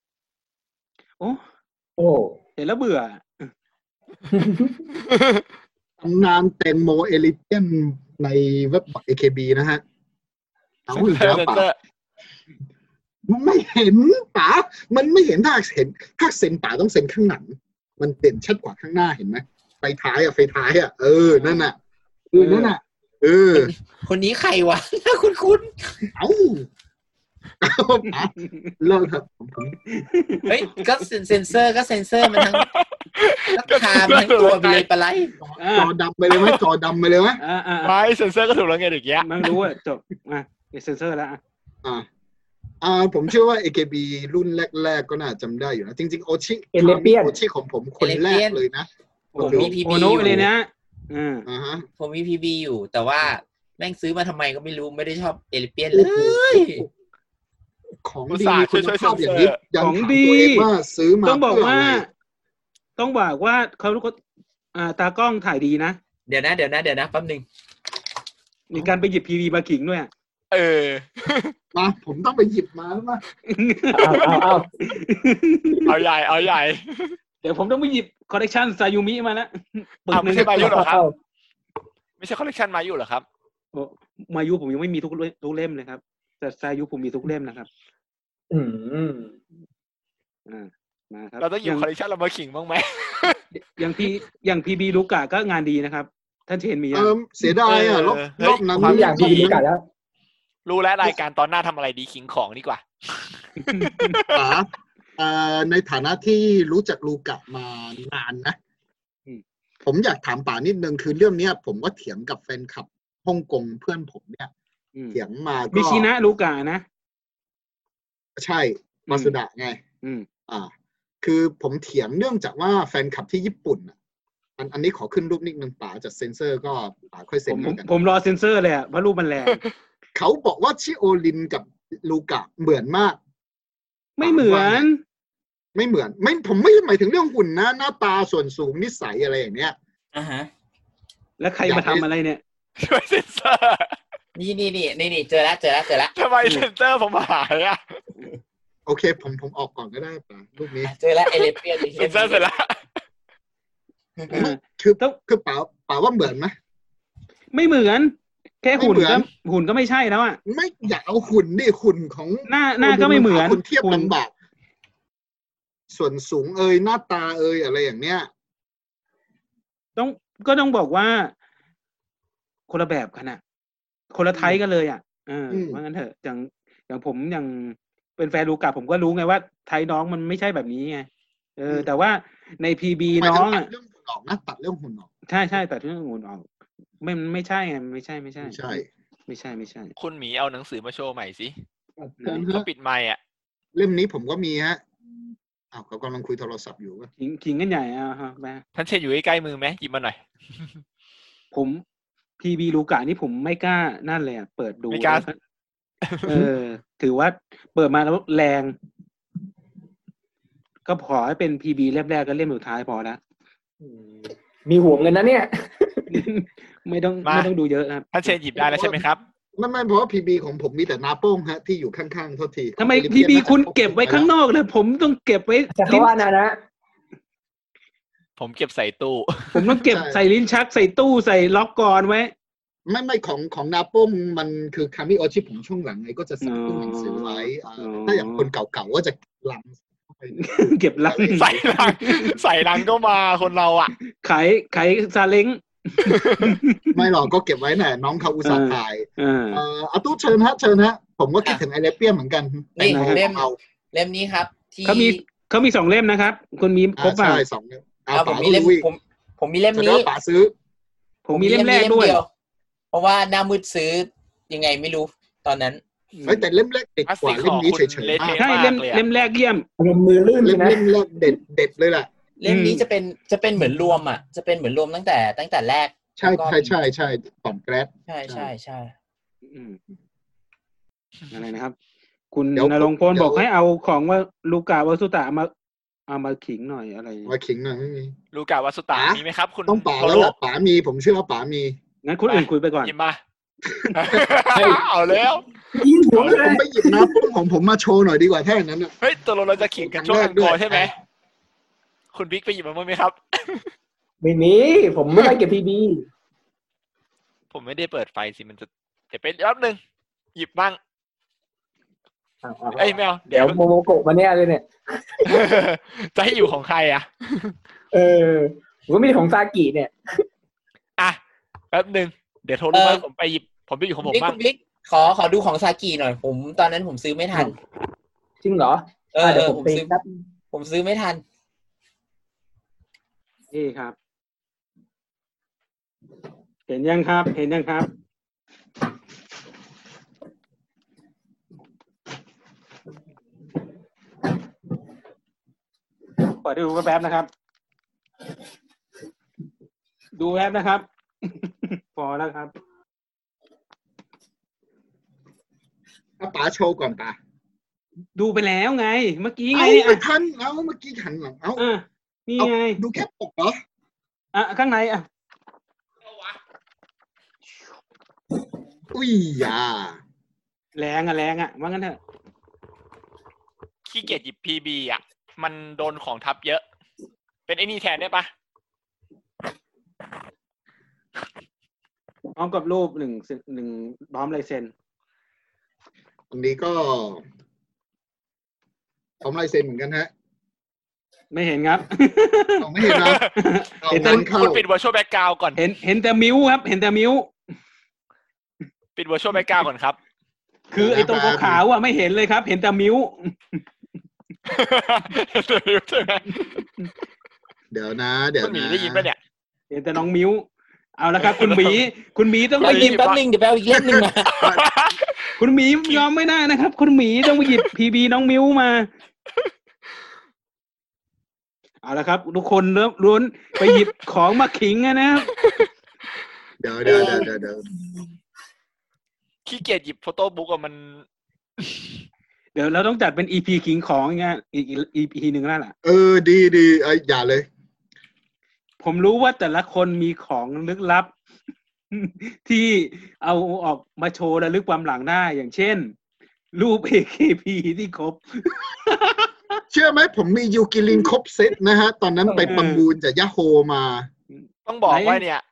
โอ้ โอ้ เห็นแล้วเบื่อ ตำนานแตงโมเอลิเทียนในเว็บบอร์ด AKB นะฮะ เอาอีกแล้วป่ะ มันไม่เห็นป๋า มันไม่เห็นถ้าเห็น ถ้าเซ็นป๋าต้องเซ็นข้างหลัง มันเด่นชัดกว่าข้างหน้าเห็นไหมไฟท้ายอ่ะไฟท้ายอ่ะเออนั่นน่ะเออนั่นน่ะเออ คนนี้ใครวะ น่าคุ้นคุ้น เอ้า เอาป๋าเลิกครับผมผม ๆเฮ้ยก็เซ็นเซ็นเซอร์ก็เซ็นเซอร์มันทั้งก็ทามันทั้งตัวไปเลยปะไร อ่า จอดำไปเลยไหมจอดำไปเลยไหม อ่าอ่า ไม่เซนเซอร์ก็ถูกแล้วไงเด็กแยะ มันรู้อ่ะจบอ่ะเดี๋ยวเซ็นเซอร์แล้วอ่ะ อ่าอ่า ผมเชื่อว่า AKB รุ่นแรก ๆ ก็น่าจำได้อยู่นะจริง ๆ โอชิ เอเลเปียน โอชิของผมคนแรกเลยนะ ผมมีพี โอ บีอ โนะเลย ยู่ นะอ่า อ่าฮะ ผมมีพีบีอยู่ แต่ว่าแม่งซื้อมาทำไมก็ไม่รู้ไม่ได้ชอบเอลิเปียนเลย ของดีคุณภาพอย่างนี้ยัง ของ ถาม ดี ตัวเองว่าซื้อมา ต้องบอก เพื่ ว่า ะไร ต้องบอกว่าเขาทุกคนอ่า ตากล้องถ่ายดีนะ เดี๋ยวนะเดี๋ยวนะเดี๋ยวนะแป๊บหนึง มีการไปหยิบพีดีมาขิงด้วยอ่ะ เออ มาผมต้องไปหยิบมาแล้วมา เอาเอาเอา เอาใหญ่ เอาใหญ่ เดี๋ยวผมต้องไปหยิบคอลเลกชันซายูมิมาละปึกหนึ่ง อ่ะไม่ใช่ใบ อายุเหรอครับ เอา ไม่ใช่คอลเลกชันมาอยู่เหรอครับ โอ้มายุผมยังไม่มีทุกเล่มทุกเล่มเลยครับ แต่ซายุผมมีทุกเล่มนะครับ อืม อ่า นะครับ เราต้องหยิบ ย่าง คอลเลคชันเรามาขิงบ้างไหม อย่างพีอย่างพีบีลูกะก็งานดีนะครับ ท่านเชนมียัง เออเสียดายอ่ะรอบ เฮ้ย รอบนั้น ควม ทุกอย่าง ดี ที่มีกันแล้ว รู้แล้วรายการตอนหน้าทำอะไรดีขิงของดีกว่า ป๋าเอ่อในฐานะที่รู้จักลูกะมานานนะ ผมอยากถามป๋านิดนึงคือเรื่องเนี้ย ผมก็เถียงกับแฟนคลับฮ่องกงเพื่อนผมเนี่ย อืม เถียงมาก็ มิชินะลูกะนะ ใช่มาสุดะไง อืม อ่า คือผมเถียงเนื่องจากว่าแฟนคลับที่ญี่ปุ่นอ่ะอันอันนี้ขอขึ้นรูปนิดนึงป๋าจะเซ็นเซอร์ก็ป๋าค่อย ผ เซ็น มผ แล้ ม วกัน ผมรอเซ็นเซอร์เลยอะเพราะรูปมันแรง เขาบอกว่าชิโอลินกับลูกะเหมือนมาก ไม่เหมือน ไม่เหมือน ไม่ผมไม่ได้หมายถึงเรื่องหุ่นนะหน้าตาส่วนสูงนิสัยอะไรอย่างเนี้ย อ่าฮะ แล้วใครมาทำอะไรเนี่ย ช่วยเซ็นเซอร์ นี่นี่นี่นี่นี่เจอแล้วเจอแล้วเจอแล้ว ทำไมเซ็นเซอร์ผมหายอ่ะ โอเค ผมผมออกก่อนก็ได้ป่ะรูปนี้ อ่ะเจอแล้วเอเลเปียน เซ็นเซอร์เสร็จแล้ว เออ คือ ต้อง คือป๋าป๋าว่าเหมือนไหม ไม่เหมือน แค่หุ่น ไม่เหมื ก็ อน หุ่นก็ไม่ใช่แล้วอะ ไม่อยากเอาหุ่นดิหุ่นของ หน้าหน้าก็ไม่เหมือน คุณเทียบ หุ่น ลำบากส่วนสูงเอยหน้าตาเอยอะไรอย่างเนี้ย ต้องก็ต้องบอกว่า คนละแบบกันอะคนละไทป์กันเลยอะเอออ ม ว่างั้นเถอะอย่างอย่างผมอย่างเป็นแฟนลูกะผมก็รู้ไงว่า ไทป์น้องมันไม่ใช่แบบนี้ไงเอออ แต่ว่าในพีบี หมาย น้ ถึ อง งอะตัดเรื่องหุ่นออกนะตัดเรื่องหุ่นออก ใช่ใช่แต่ที่หุ่นออกไม่ไม่ใช่ไงไม่ใช่ไม่ใช่ ไม่ใช่ ไม่ใช่ไม่ใช่ คุณหมีเอาหนังสือมาโชว์ใหม่สิ เชิญ เขา ฮะ ปิดไมค์อ่ะ เล่มนี้ผมก็มีฮะอ้าวเขากำลังคุยโทรศัพท์อยู่ว่ะ ขิงขิงกันใหญ่อ่ะฮะมา ท่านเชนอยู่ใกล้ๆมือไหมหยิบมาหน่อย ผมพีบีลูกะนี่ผมไม่กล้านั่นเลยอะเปิดดู ไม่กล้า แวเออ ถือว่าเปิดมาแล้วแรง ก็ขอให้เป็นพีบีแรกๆก็เล่มสุดท้ายพอละ มีห่วงเงินนะเนี่ย ไม่ต้อง มา ไม่ต้องดูเยอะนะครับ ท่านเชนหยิบได้แล้วใช่ไหมครับ ไม่ไม่เพราะว่าพีบีของผมมีแต่นาโป้งฮะ ที่อยู่ข้างๆเท่าที ทำไมพีบีคุณเก็บไว้ข้างนอกเลยผมต้องเก็บไว้ แต่เขา ลิ้น ว่านะนะ ผมเก็บใส่ตู้ ผมต้องเก็บใส่ลิ้นชัก ใส่ตู้ใส่ล็อกกรอนไว้ ไม่ไม่ของของนาโป้งมันคือคามิโอชิผมช่วงหลังไงก็จะใส่ตู้หนังสือไว้อ่า อ๋อ ถ้าอย่างคนเก่าๆก็จะลังเข้าไป เก็บลัง ใส่รัง ใส่รังก็มาคนเราอ่ะ ขายขายซาเล้ง ไม่หรอกก็เก็บไว้หน่อยน้องเขาอุตส่าห์ถ่าย เออ เอ่ออาตู้เชิญฮะเชิญฮะ ผมก็คิดถึงไอเลเปียมเหมือนกัน นี่ ไหน เล่ม เอา เล่มนี้ครับที่ เขามีเขามีสองเล่มนะครับคุณมีครบ อ่า ป่ะ ใช่สองเล่มอ่า อ่าผ ป๋าม มีเล่ม ลุย ผมผมมีเล่ม แสดง นี้ ว่าป๋าซื้อ ผมมีเล่มแรกด้วยเเเพราะว่าหน้ามืดซื้อยังไงไม่รู้ตอนนั้น เฮ้ยแต่เล่มแรกเด็ดกพลาสว่าติก เล่มนี้ ของคุ เฉ ณ ย เละ ๆ เทะ มาก ใช่เล่ม มากเลยอะ เล่มแรกเยี่ยม อารมณ์มือลื่น เล่มเลยนะ เล่มแรกเด็ดเด็ดเลยแหละ เล่มนี้ อืม จะเป็นจะเป็นเหมือนรวมอ่ะ จะเป็นเหมือนรวมตั้งแต่ตั้งแต่แรก ใช่ใช่ใช่ใช่ต่อมแกรด ใช่ใช่ใช่ อืมอะไรนะครับ คุณ เดี๋ยวผม นรงค์พล เดี๋ยว บอกให้เอาของว่าลูกาวาสุตะมาเอามาขิงหน่อยอะไร มาขิงหน่อยไม่มี ลูกาวัสสุตา ป๋ามี มีไหมครับ คุณ ต้องป๋า โค แล้ว โร่ ล่ะป๋ามีผมเชื่อว่าป๋ามี งั้นคนอื่นคุยไปก่อน หยิบมา เอาแล้ว ผมไปหยิบน้ำพุ่งของผมมา โชว์หน่อยดีกว่าถ้าอย่างนั้นน่ะ เฮ้ยตกลงเราจะขิงกันช่วงกันก่อนใช่ไหม คุณบิ๊กไปหยิบมาบ้างไหมครับ ไม่มีผมไม่ได้เก็บพีบี ผมไม่ได้เปิดไฟสิมันจะเดี๋ยวไปรอบหนึ่งหยิบบ้างเอ้ยแมว เดี๋ยวโมโมโกะมาเนี่ยเลยเนี่ย จะให้อยู่ของใครอ่ะ เออผมก็มีของซากิเนี่ย อ่ะแป๊บหนึ่งเดี๋ยวโทรรู้ เอ่ มา อ ผมไปหยิบ ผมไปอยู่ของผม นี่ บ้า คุ ง ณบิ๊กขอขอดูของซากิหน่อยผม ตอนนั้นผมซื้อไม่ทัน จริงเหรอ เออ เดี๋ยว เออ ผม ผม ไป ซื้อ ครับ ผมซื้อไม่ทัน นี่ครับ เห็นยังครับ เห็นยังครับ เปิดให้ดูแป๊บๆนะครับ ดูแป๊บนะครับ พอแล้วครับ เอาป๋าโชว์ก่อนป๋า ดูไปแล้วไง เมื่อกี้ไง เอา เนี่ย ไม่ อ่ะ ทันเอาเมื่อกี้หันหลังเอา อ่ะนี่ไง ดูแค่ปกเหรอ อ่ะ ข้างในอ่ะ อุ้ยยา แรงอ่ะแรงอ่ะว่างั้นเถอะ ขี้เกียจหยิบพีบีอ่ะ มันโดนของทับเยอะ เป็นไอ้นี่แทนได้ปะ พร้อมกับรูปหนึ่งเซนหนึ่งพร้อมลายเซ็น อันนี้ก็ผมลายเซ็นเหมือนกันฮะ ไม่เห็นครับ เอาไม่เห็นนะเอา เห็นแต่ งั้นเข้า คุณปิด virtual background ก่อน เห็นเห็นแต่มิวครับ เห็นแต่มิว ปิด virtual background ก่อนครับ คือไอ้ตรงขาวๆอ่ะไม่เห็นเลยครับ เห็นแต่มิว ใช่ไหม เดี๋ยวนะ เดี๋ยว คุณหมี นะ ได้ยินปะเนี่ย เห็นแต่น้องมิวเอาละครับ คุณหมี คุณหมีต้อง เฮ้ ไป เอา ย ห ยิ ยิ บบ แป๊บนึงเดี๋ยวแป๊บอีกเล่มหนึงมา คุณหมียอมไม่ได้นะครับ คุณหมีต้องไปหยิบพีบีน้องมิวมา เอาละครับ ทุกคนเริ่มล้วนไปหยิบของมาขิงอะนะครับ เดี๋ยวเดี๋ยวเดี๋ยวเดี๋ยวเดี๋ยว ขี้เกียจหยิบโฟโต้บุ๊กอะมัน เดี๋ยวเราต้องจัดเป็นอีพีขิงของอย่างเงี้ยอีกอีพีหนึ่งแล้วล่ะ เออดีดีไอ้ยอย่าเลย ผมรู้ว่าแต่ละคนมีของลึกลับ ที่เอาออกมาโชว์ระลึกความหลังได้อย่างเช่น รูป AKP ที่ครบ เชื่อไหมผมมียูกิลินครบเซตนะฮะ ตอนนั้นไปประมูลจากยะโฮมา ต้องบอก ไหน ว่าเนี่ย